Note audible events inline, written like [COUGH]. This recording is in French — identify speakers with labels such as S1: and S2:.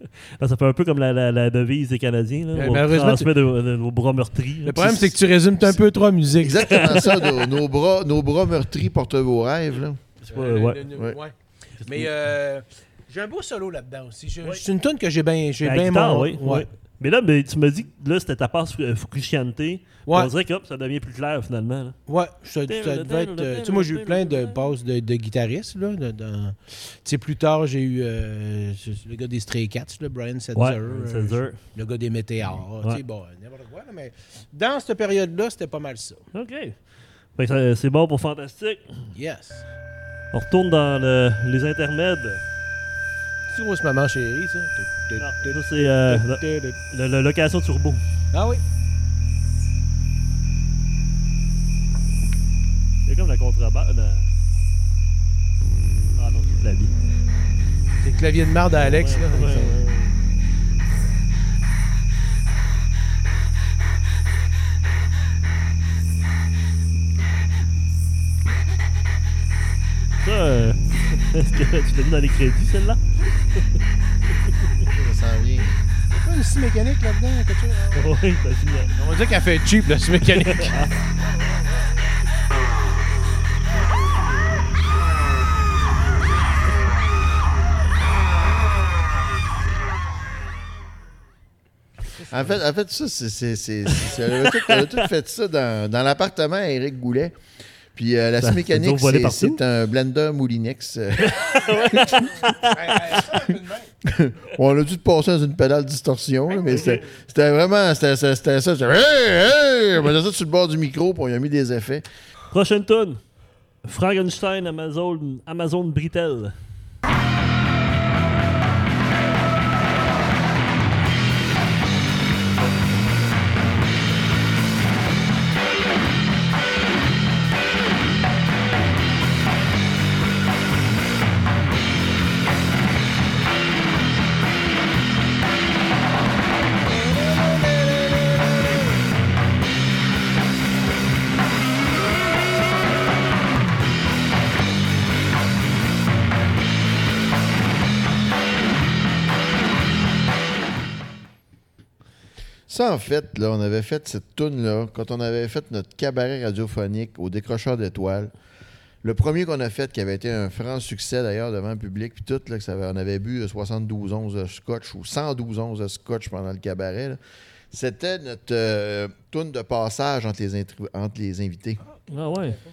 S1: Ça fait un peu comme la, la, la devise des Canadiens. Là,
S2: Mais
S1: on
S2: malheureusement,
S1: transmet de, de- vos bras meurtris.
S2: Le problème, c'est que tu résumes un peu trop la musique.
S3: [LAUGHS] Exactement ça. Nos, nos bras, nos bras meurtris portent vos rêves. là.
S1: C'est pas-
S2: Euh,
S1: ouais.
S2: le-
S3: Ouais.
S2: ouais. Mais euh, j'ai un beau solo là-dedans aussi. Je-
S1: Ouais.
S2: C'est une tune que j'ai bien. J'ai
S1: La
S2: bien
S1: guitare,
S2: mon-
S1: oui. oui. Mais là, mais tu me dis que là, c'était ta passe euh, Fukushiante. On dirait que hop, ça devient plus clair finalement. là.
S2: Ouais, ça, ça devait être. euh, tu sais, moi, j'ai eu plein de passes de, de guitaristes. Là, de- dans- Tu sais, plus tard, j'ai eu euh, c'est- le gars des Stray Cats, là, Brian Setzer.
S1: Ouais,
S2: euh,
S1: c'est dur.
S2: le gars des Météores. Tu
S1: Ouais.
S2: sais, bon, n'importe quoi. là, mais dans cette période-là, c'était pas mal ça.
S1: OK. Fait que ça- c'est bon pour Fantastique.
S2: Yes.
S1: On retourne dans le- les intermèdes.
S2: C'est grosse maman chérie, ça.
S1: Non, ça, c'est euh, la- la- la location turbo.
S2: Ah oui.
S1: C'est comme la contrebasse. la- Ah non, c'est la vie.
S2: C'est le clavier de marde à Alex. là.
S1: Ouais, ouais, ouais. Ça, euh, [LAUGHS] est-ce que tu l'as mis dans les crédits, celle-là?
S3: Ça s'en vient.
S2: C'est pas une scie mécanique là-dedans, quelque chose. hein?
S1: Oh, Oui, t'as fini.
S2: On va dire qu'elle fait cheap, la scie mécanique.
S3: En fait, en fait, ça, c'est. c'est- c'est- c'est- On a tout, on a tout fait ça dans, dans l'appartement à Eric Goulet. Puis euh, la
S1: Ça- ça doit
S3: semi-mécanique,
S1: voler
S3: c'est-
S1: partout.
S3: c'est un blender
S1: [LAUGHS]
S3: Moulinex. euh,
S2: Hey, hey, ça, un peu de même.
S3: [LAUGHS] On a dû te passer dans une pédale de distorsion, là,
S1: [LAUGHS]
S3: mais c'était c'était vraiment. C'était c'était- c'était ça. C'était, hey, hey! On mettait ça sur le bord du micro, puis on y a mis des effets.
S1: Prochaine tune. Frankenstein Amazon, Amazon Britel.
S3: Ça, en fait, là, on avait fait cette toune-là quand on avait fait notre cabaret radiophonique au décrocheur d'étoiles. Le premier qu'on a fait, qui avait été un franc succès d'ailleurs devant le public, puis tout, là, que ça avait- on avait bu euh, 72 onces de scotch ou 112 onces de scotch pendant le cabaret, là, c'était notre euh, toune de passage entre les, intri- entre les invités.
S1: Ah ouais.